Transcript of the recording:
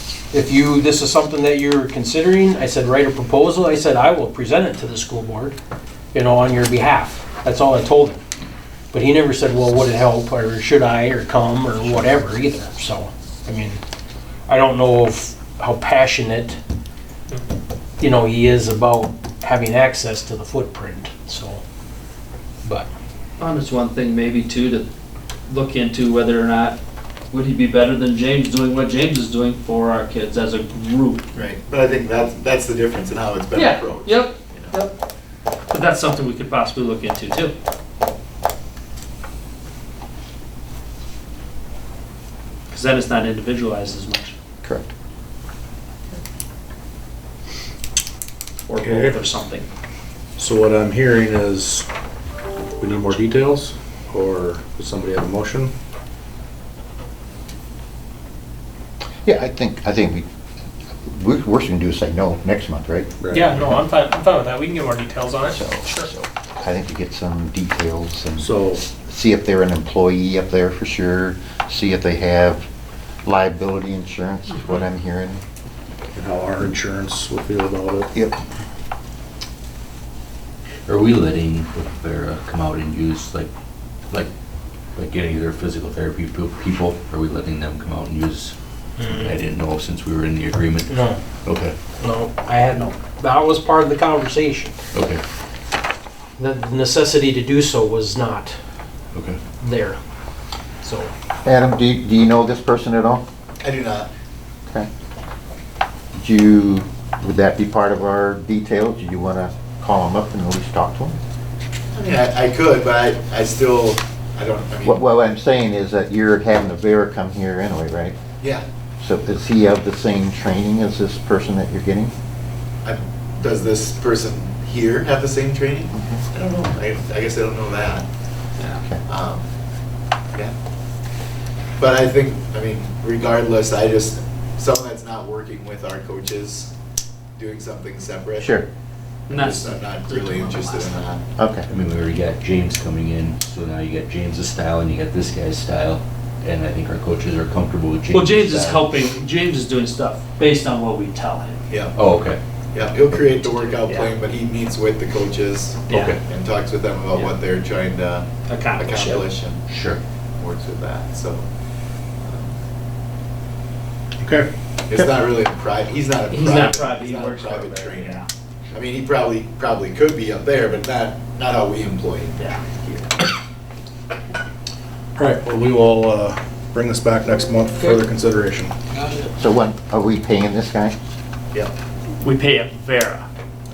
if you, this is something that you're considering, I said, write a proposal, I said, I will present it to the school board, you know, on your behalf. That's all I told him. But he never said, well, would it help, or should I, or come, or whatever either, so, I mean, I don't know if, how passionate, you know, he is about having access to the footprint, so, but. Um, it's one thing maybe too to look into whether or not, would he be better than James doing what James is doing for our kids as a group? Right, but I think that's, that's the difference in how it's been Yeah, approached. Yep, yep. But that's something we could possibly look into too. Cause then it's not individualized as much, Correct. or Okay. both or something. So what I'm hearing is, we need more details, or does somebody have a motion? Yeah, I think, I think we, we- worst we can do is say no next month, right? Yeah, no, I'm fine, I'm fine with that, we can get more details on it. So, Sure. so I think to get some details and So, see if they're an employee up there for sure, see if they have liability insurance, is Mm-hmm. what I'm hearing. and how our insurance will feel about it. Yep. Are we letting Vera come out and use like, like, like any of their physical therapy pe- people? Are we letting them come out and use? Hmm. I didn't know since we were in the agreement. No, Okay, no, I had no, that was part of the conversation. okay, The necessity to do so was not okay. there, so. Adam, do you, do you know this person at all? I do not. Okay. Do you, would that be part of our details? Do you want to call him up and at least talk to him? I mean, I, I could, but I, I still, I don't, I What, mean, what I'm saying is that you're having a Vera come here anyway, right? yeah. So is he of the same training as this person that you're getting? I- Does this person here have the same training? Mm-hmm. I don't know. I, I guess I don't know that. Okay. Um, Yeah. But I think, I mean, regardless, I just, someone that's not working with our coaches, doing something separate. Sure, And Just, that's, I'm not really interested in that. okay. I mean, we already got James coming in, so now you got James's style and you got this guy's style. And I think our coaches are comfortable with James' well, James is style. helping, James is doing stuff based on what we tell him. Yeah, Oh, okay, yeah, he'll create the workout Yeah. plan, but he meets with the coaches Yeah. Ah, Okay. and talks with them about what they're trying to Accomplish it. accomplish and sure. works with that, so. um, Okay. It's not really a private, he's not a private. He's not private, he not a works for private Vera, trainer. yeah, I mean, he probably, probably could be up there, but not, not how we employ him. yeah. All right, well, we will uh, bring this back next month for further consideration. So what, are we paying this guy? Yeah, We pay a Vera,